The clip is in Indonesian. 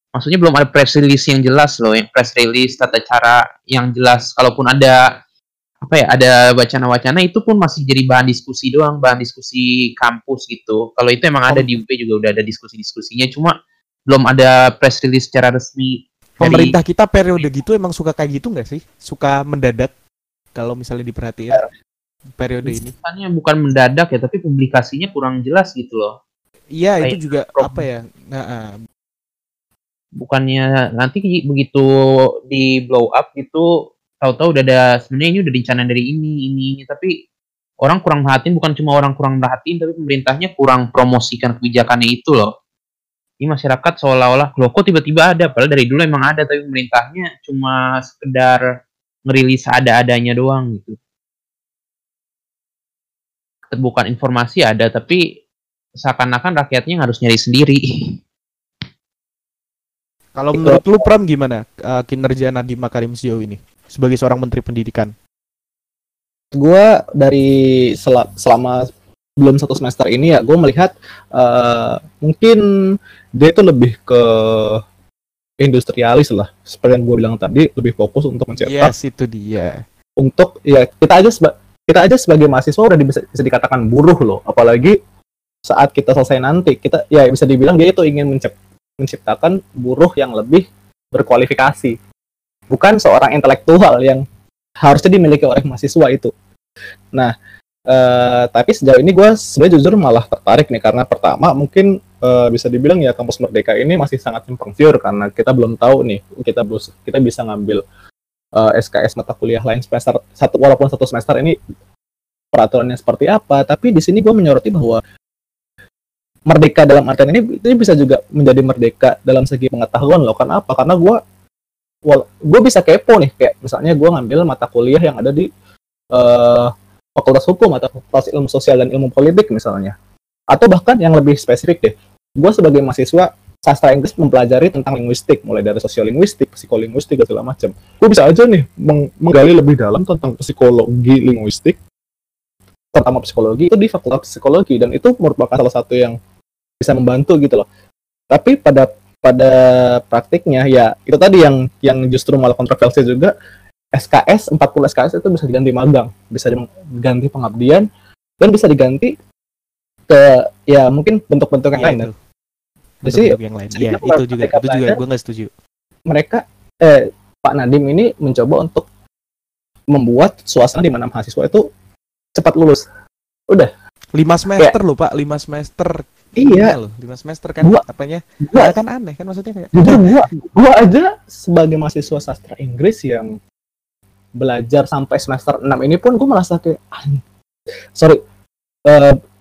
maksudnya belum ada press release yang jelas loh yang press release tata cara yang jelas kalaupun ada apa ya ada wacana-wacana itu pun masih jadi bahan diskusi doang bahan diskusi kampus gitu kalau itu emang ada di UP juga udah ada diskusi-diskusinya cuma belum ada press release secara resmi dari- Pemerintah kita periode gitu emang suka kayak gitu nggak sih? Suka mendadak kalau misalnya diperhatiin periode ini. Misalnya bukan mendadak ya tapi publikasinya kurang jelas gitu loh Iya, itu juga apa ya? Nah, ah, bukannya nanti begitu di blow up gitu tahu-tahu udah ada sebenarnya ini udah rencana dari ini ini ini. Tapi orang kurang merhatiin bukan cuma orang kurang merhatiin tapi pemerintahnya kurang promosikan kebijakannya itu loh. Ini masyarakat seolah-olah loh kok tiba-tiba ada padahal dari dulu emang ada tapi pemerintahnya cuma sekedar ngerilis ada-adanya doang gitu. Keterbukaan informasi ada tapi seakan-akan rakyatnya harus nyari sendiri kalau menurut lu Pram gimana eh, kinerja Nadiem Makarim sejauh ini? Sebagai seorang menteri pendidikan? gue dari sel- selama belum satu semester ini ya gue melihat eh, mungkin dia itu lebih ke industrialis lah. Seperti yang gue bilang tadi lebih fokus untuk mencetak. Yes, itu dia. untuk ya kita aja seba- kita aja sebagai mahasiswa udah bisa, bisa dikatakan buruh loh. Apalagi saat kita selesai nanti kita ya bisa dibilang dia itu ingin mencip- menciptakan buruh yang lebih berkualifikasi. Bukan seorang intelektual yang harusnya dimiliki oleh mahasiswa itu. Nah eh, tapi sejauh ini gue sebenarnya jujur malah tertarik nih karena pertama mungkin eh, bisa dibilang ya kampus merdeka ini masih sangat simpang siur karena kita belum tahu nih kita belum kita bisa ngambil eh, SKS mata kuliah lain semester satu walaupun satu semester ini peraturannya seperti apa tapi di sini gue menyoroti bahwa merdeka dalam artian ini itu bisa juga menjadi merdeka dalam segi pengetahuan loh. Karena apa? Karena gue gue bisa kepo nih. Kayak misalnya gue ngambil mata kuliah yang ada di eh, fakultas hukum atau fakultas ilmu sosial dan ilmu politik misalnya. Atau bahkan yang lebih spesifik deh. Gue sebagai mahasiswa sastra Inggris mempelajari tentang linguistik. Mulai dari sosiolinguistik, psikolinguistik segala macam. Gue bisa aja nih meng- menggali lebih dalam tentang psikologi linguistik, terutama psikologi itu di fakultas psikologi. Dan itu merupakan salah satu yang bisa membantu gitu loh. Tapi pada pada praktiknya ya itu tadi yang yang justru malah kontroversi juga SKS 40 SKS itu bisa diganti magang, bisa diganti pengabdian dan bisa diganti ke ya mungkin bentuk-bentuk yang Iya, lain. sini Bentuk-bentuk yang lain. jadi kita itu juga itu juga gue nggak setuju. mereka eh Pak Nadim ini mencoba untuk membuat suasana di mana mahasiswa itu cepat lulus. Lima semester loh Pak, lima semester. Iya, loh, lima semester kan Gua- apanya? gua Ya kan aneh kan maksudnya kayak. jujur gua gua aja sebagai mahasiswa sastra Inggris yang belajar sampai semester 6 ini pun gua merasa kayak "An- sorry eh